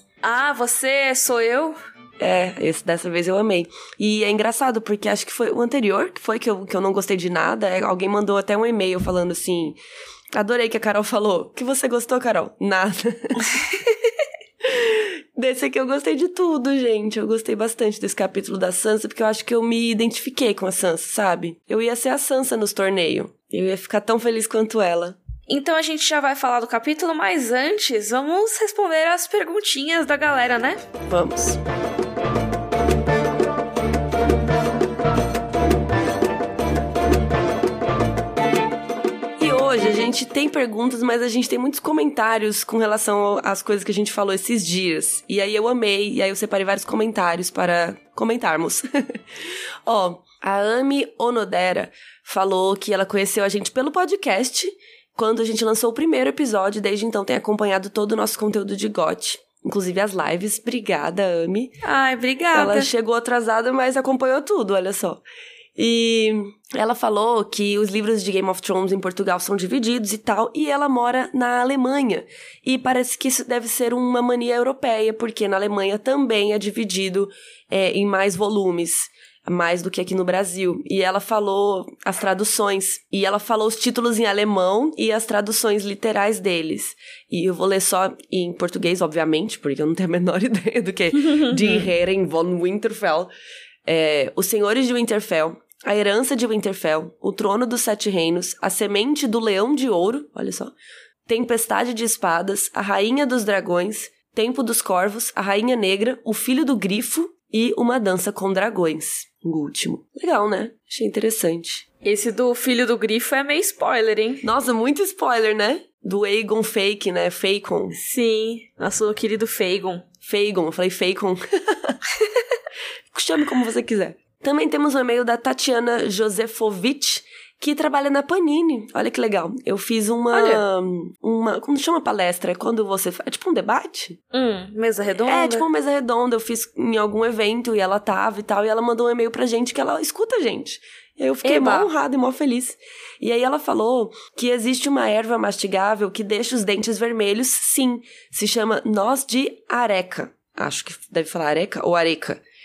Ah, você sou eu? É, esse dessa vez eu amei. E é engraçado, porque acho que foi o anterior, que foi que eu, que eu não gostei de nada. É, alguém mandou até um e-mail falando assim: Adorei que a Carol falou. Que você gostou, Carol? Nada. Desse aqui eu gostei de tudo, gente. Eu gostei bastante desse capítulo da Sansa, porque eu acho que eu me identifiquei com a Sansa, sabe? Eu ia ser a Sansa nos torneios. Eu ia ficar tão feliz quanto ela. Então a gente já vai falar do capítulo, mas antes vamos responder as perguntinhas da galera, né? Vamos. hoje a gente tem perguntas, mas a gente tem muitos comentários com relação às coisas que a gente falou esses dias. E aí eu amei, e aí eu separei vários comentários para comentarmos. Ó, a Ami Onodera falou que ela conheceu a gente pelo podcast quando a gente lançou o primeiro episódio, desde então tem acompanhado todo o nosso conteúdo de GOT. Inclusive as lives. Obrigada, Ami. Ai, obrigada. Ela chegou atrasada, mas acompanhou tudo, olha só. E ela falou que os livros de Game of Thrones em Portugal são divididos e tal, e ela mora na Alemanha. E parece que isso deve ser uma mania europeia, porque na Alemanha também é dividido é, em mais volumes mais do que aqui no Brasil. E ela falou as traduções. E ela falou os títulos em alemão e as traduções literais deles. E eu vou ler só em português, obviamente, porque eu não tenho a menor ideia do que de Heren von Winterfell. É, Os Senhores de Winterfell, a herança de Winterfell, o trono dos sete reinos, a semente do leão de ouro, olha só, tempestade de espadas, a rainha dos dragões, tempo dos corvos, a rainha negra, o filho do grifo e uma dança com dragões. O último. Legal, né? Achei interessante. Esse do filho do grifo é meio spoiler, hein? Nossa, muito spoiler, né? Do Aegon Fake, né? Facon. Sim, nosso querido Fagon. Fagon, eu falei Facon. Chame como você quiser. Também temos um e-mail da Tatiana Josefovich, que trabalha na Panini. Olha que legal. Eu fiz uma. Olha. uma como chama palestra? É quando você. É tipo um debate? Hum, mesa redonda? É, tipo uma mesa redonda. Eu fiz em algum evento e ela tava e tal. E ela mandou um e-mail pra gente que ela escuta a gente. Eu fiquei Eba. mó honrada e mó feliz. E aí ela falou que existe uma erva mastigável que deixa os dentes vermelhos, sim. Se chama noz de areca. Acho que deve falar areca ou areca.